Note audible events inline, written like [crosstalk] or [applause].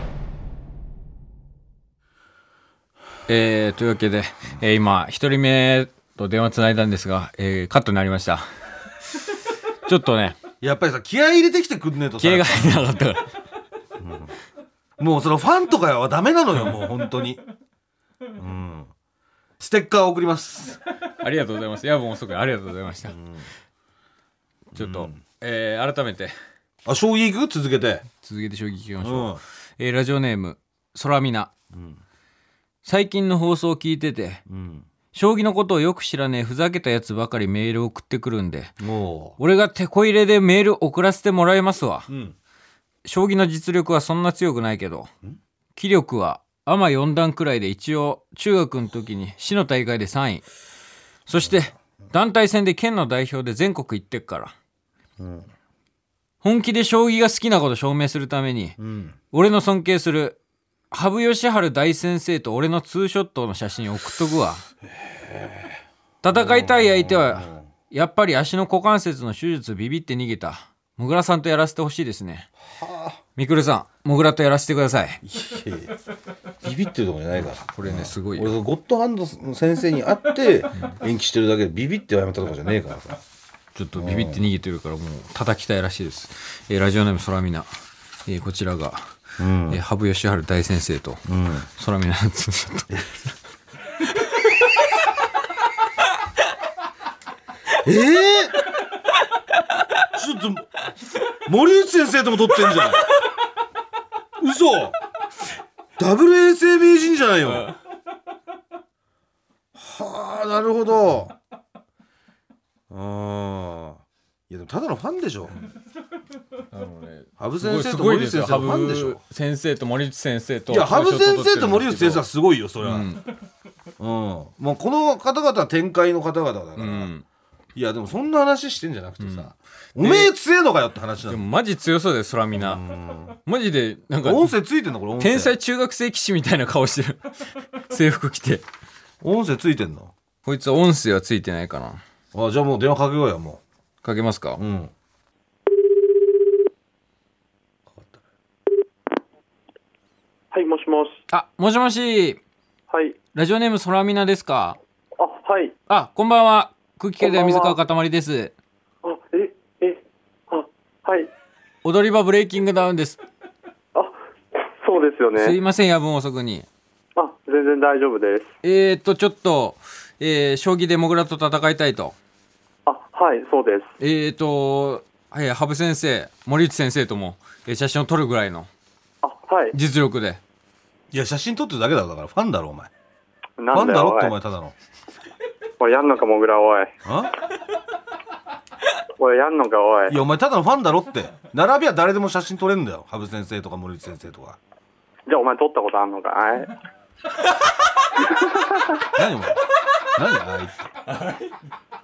えー、というわけで、えー今一人目と電話つないだんですが、えーカットになりましたちょっと [laughs] ねやっぱりさ、気合入れてきてくんねえとさ気、合が入らなかったからもうそのファンとかはダメな [laughs] のよ、もう本当に。うん。ステッカー送ります。 [laughs] ありがとうございます夜分遅くにありがとうございました、ちょっと、えー改めてあ、将棋行く続けて。続けて将棋聞きましうょう、ん。えーラジオネーム空みな、最近の放送を聞いててうん。将棋のことをよく知らねえふざけたやつばかりメールを送ってくるんでも俺が手こ入れでメール送らせてもらいますわう。うん。将棋の実力はそんな強くないけど棋力はアマ4段くらいで一応中学の時に市の大会で3位そして団体戦で県の代表で全国行ってっから、本気で将棋が好きなこと証明するために、うん。俺の尊敬する羽生善治大先生と俺のツーショットの写真送っとくわ戦いたい相手はやっぱり足の股関節の手術ビビって逃げたもぐらさんとやらせてほしいですねみくるさんもぐらとやらせてくださいいやいやビビってるとこじゃないから。これねすごい俺、ゴッドハンドの先生に会って延期してるだけでビビってやめたとかじゃねえからさ。ちょっとビビって逃げてるからもう叩きたいらしいです、えーラジオネーム空みな、えーこちらが、えー羽生善治大先生と、空みなのツーショットええちょっと森内先生とも撮ってんじゃん嘘ダブル衛生名人じゃないよはあなるほどああいやでもただのファンでしょ羽生先生と森内先生のファンでしょ先生と森内先生といや羽生先生と森内先生はすごいよそれは、うんもうこの方々は展開の方々だから、うんいやでもそんな話してんじゃなくてさ、おめえ強えのかよって話なでのもマジ強そうだよ空みなマジでなんか音声ついてんのこれ音声天才中学生棋士みたいな顔してる制服着て音声ついてんのこいつは音声はついてないかなあじゃあもう電話かけようやもかけますか、ううんはい、もしもし。あもしもしはい。ラジオネーム空みなですかあ、はい。あこんばんは空気階段こん水ばんは川かたまりですあ、え、え、あ、はい。踊り場ブレイキングダウンですあ、そうですよすいね。ません夜分遅くにあ、全然大丈夫です。えー、っとちょっと、えー将棋でモグラと戦いたいとあ、はい、そうです。えー、と、はい、羽生先生、森内先生とも、えー写真を撮るぐらいのあ、はい。実力で。いや写真撮ってるだけだろだからファンだろお前フなァんンだだよ、ろおっていお。前ただのおい、やんのか、もぐら、おい。あおい、やんのか、おいい。やお前ただのファンだろって並びは誰でも写真撮れんだよ羽生先生とか森内先生とかじゃあ、お前、撮ったことあんのかい何お前何あいって